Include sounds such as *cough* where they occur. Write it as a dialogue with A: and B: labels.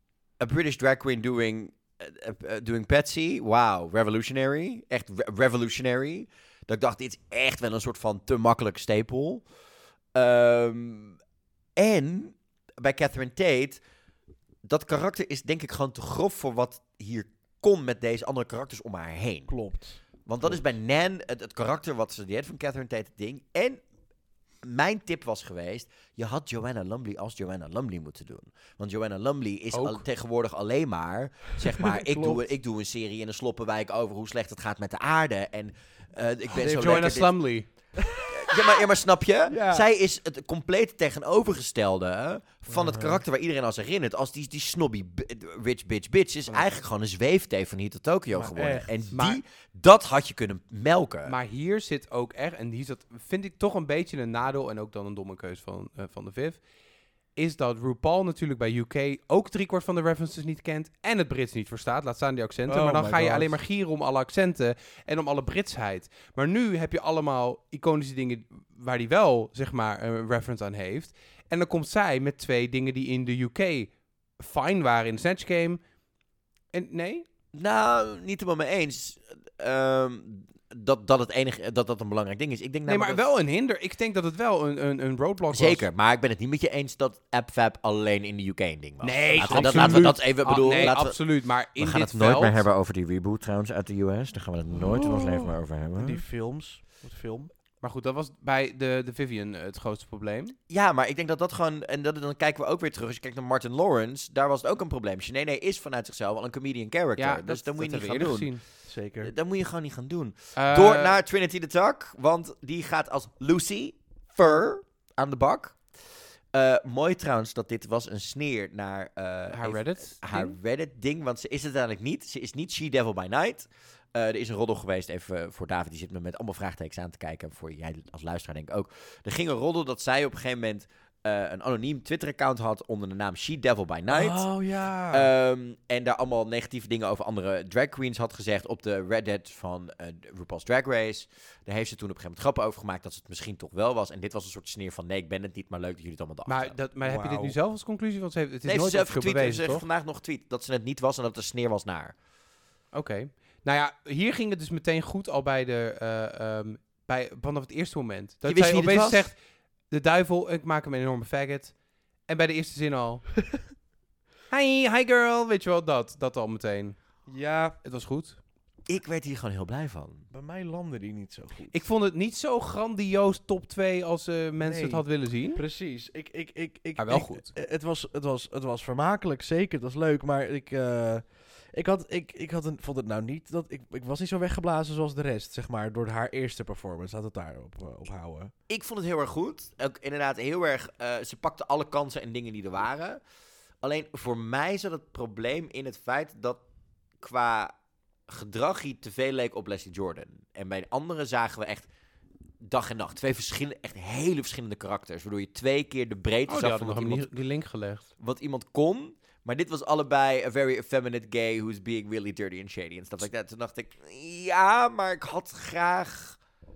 A: A British drag queen doing, eh, eh, eh, doing Patsy. Wow, revolutionary. Echt re- revolutionary. Dat ik dacht, dit is echt wel een soort van te makkelijk stapel. Ehm, en bij Catherine Tate, dat karakter is denk ik gewoon te grof voor wat hier kon met deze andere karakters om haar heen.
B: Klopt.
A: Want dat is bij Nan het, het karakter wat ze heeft van Catherine Tate het ding. En mijn tip was geweest, je had Joanna Lumley als Joanna Lumley moeten doen. Want Joanna Lumley is al, tegenwoordig alleen maar, zeg *laughs* maar, ik doe, ik doe een serie in een sloppenwijk over hoe slecht het gaat met de aarde. En eh, ik ben zo
C: Joanna Slumley. *laughs*
A: ja maar, ja, maar snap je?
B: Ja.
A: Zij is het compleet tegenovergestelde van het karakter waar iedereen als herinnert. Als die, die snobby rich bitch bitch is eigenlijk gewoon een zweefteef van hier tot Tokyo
B: Maar
A: geworden.
B: echt.
A: En die,
C: Maar-
A: dat had je kunnen melken.
C: Maar hier zit ook echt, en hier zat, vind ik toch een beetje een nadeel, en ook dan een domme keus van, eh, van de Viv, is dat RuPaul natuurlijk bij UK ook driekwart van de references niet kent en het Brits niet verstaat. Laat staan die accenten.
B: Oh
C: maar dan
B: my
C: ga je alleen maar gieren om alle accenten en om alle Britsheid. Maar nu heb je allemaal iconische dingen waar hij wel, zeg maar, een reference aan heeft. En dan komt zij met twee dingen die in de UK fine waren in Snatch Game. En nee?
A: Nou, niet helemaal mee eens. Ehm, dat, dat het enige dat dat een belangrijk ding is. Ik denk
C: Nee, maar
A: dat-
C: wel een hinder. Ik denk dat het wel een, een, een roadblock was.
A: Zeker, maar ik ben het niet met je eens dat AppFab alleen in de UK een ding was.
C: Nee,
A: laten we, dat,
C: absoluut.
A: laten we dat even
C: Ah,
A: bedoelen.
C: nee,
A: laten we,
C: absoluut. Maar in
A: we gaan
C: dit
A: het nooit
C: veld,
A: meer hebben over die reboot trouwens uit de US. Daar gaan we het nooit in ons leven meer over hebben.
B: En die films. Wat film?
C: Maar goed, dat was bij de, de Vivian eh, het grootste probleem.
A: Ja, maar ik denk dat dat gewoon... En dat, dan kijken we ook weer terug. Als je kijkt naar Martin Lawrence, daar was het ook een probleem. Nee, is vanuit zichzelf al een comedian character.
C: Ja,
A: dus
C: dat,
A: dat moet je
C: dat
A: niet gaan
C: we
A: doen.
B: Zeker.
A: Dat moet je gewoon niet gaan doen.
C: gezien.
A: Door
C: Eh,
A: naar Trinity the Tuck, want die gaat als Lucy Fur aan de bak. Eh, mooi trouwens dat dit was een sneer naar eh,
C: haar
A: even-
C: Reddit.
A: haar
C: ding.
A: Reddit-ding, want ze is het eigenlijk niet. Ze is niet She-Devil by Night. Eh, er is een roddel geweest, even voor David, die zit me met allemaal vraagtekens aan te kijken. Voor jij als luisteraar denk ik ook. Er ging een roddel dat zij op een gegeven moment eh, een anoniem Twitter-account had onder de naam She-Devil by Night.
B: Oh ja.
A: Ehm, en daar allemaal negatieve dingen over andere drag queens had gezegd op de Reddit van eh, RuPaul's Drag Race. Daar heeft ze toen op een gegeven moment grappen over gemaakt dat ze het misschien toch wel was. En dit was een soort sneer van nee, ik ben het niet, maar leuk dat jullie het allemaal dachten.
C: Maar, dat, maar heb je dit nu zelf als conclusie? Want ze heeft, het is
A: Nee,
C: nooit
A: ze heeft
C: officieel
A: getweet, ze heeft
C: toch?
A: vandaag nog getweet dat ze het niet was en dat het een sneer was naar.
C: Oké. Nou ja, hier ging het dus meteen goed al bij de... eh, ehm, bij, vanaf het eerste moment. Dat
A: Je wist
C: zij opeens
A: was?
C: zegt... De duivel, ik maak hem een enorme faggot. En bij de eerste zin al... *laughs* hi, hi girl. Weet je wel, dat. Dat al meteen.
B: ja,
C: Het was goed.
A: Ik werd hier gewoon heel blij van.
B: bij mij landde die niet zo goed.
C: Ik vond het niet zo grandioos top 2 als eh, mensen
B: Nee.
C: het had willen zien.
B: Precies. Ik, ik, ik, ik,
C: Maar wel
B: ik-
C: goed.
B: eh, Het was, het, was, het was vermakelijk, zeker. Het was leuk, maar ik, eh, ik, had, ik, ik had een, vond het nou niet... Dat, ik, ik was niet zo weggeblazen zoals de rest, zeg maar, door haar eerste performance. Laat het daarop eh, op houden.
A: Ik vond het heel erg goed. Ook inderdaad heel erg. eh, ze pakte alle kansen en dingen die er waren. Alleen voor mij zat het probleem in het feit dat qua gedrag hij te veel leek op Leslie Jordan. En bij de anderen zagen we echt dag en nacht twee verschillende, echt hele verschillende karakters. Waardoor je twee keer de breedte
C: Oh,
A: zag van wat iemand,
C: die link gelegd.
A: wat iemand kon. Maar dit was allebei a very effeminate gay who's being really dirty and shady en stuff like that. Toen dacht ik, ja, maar ik had graag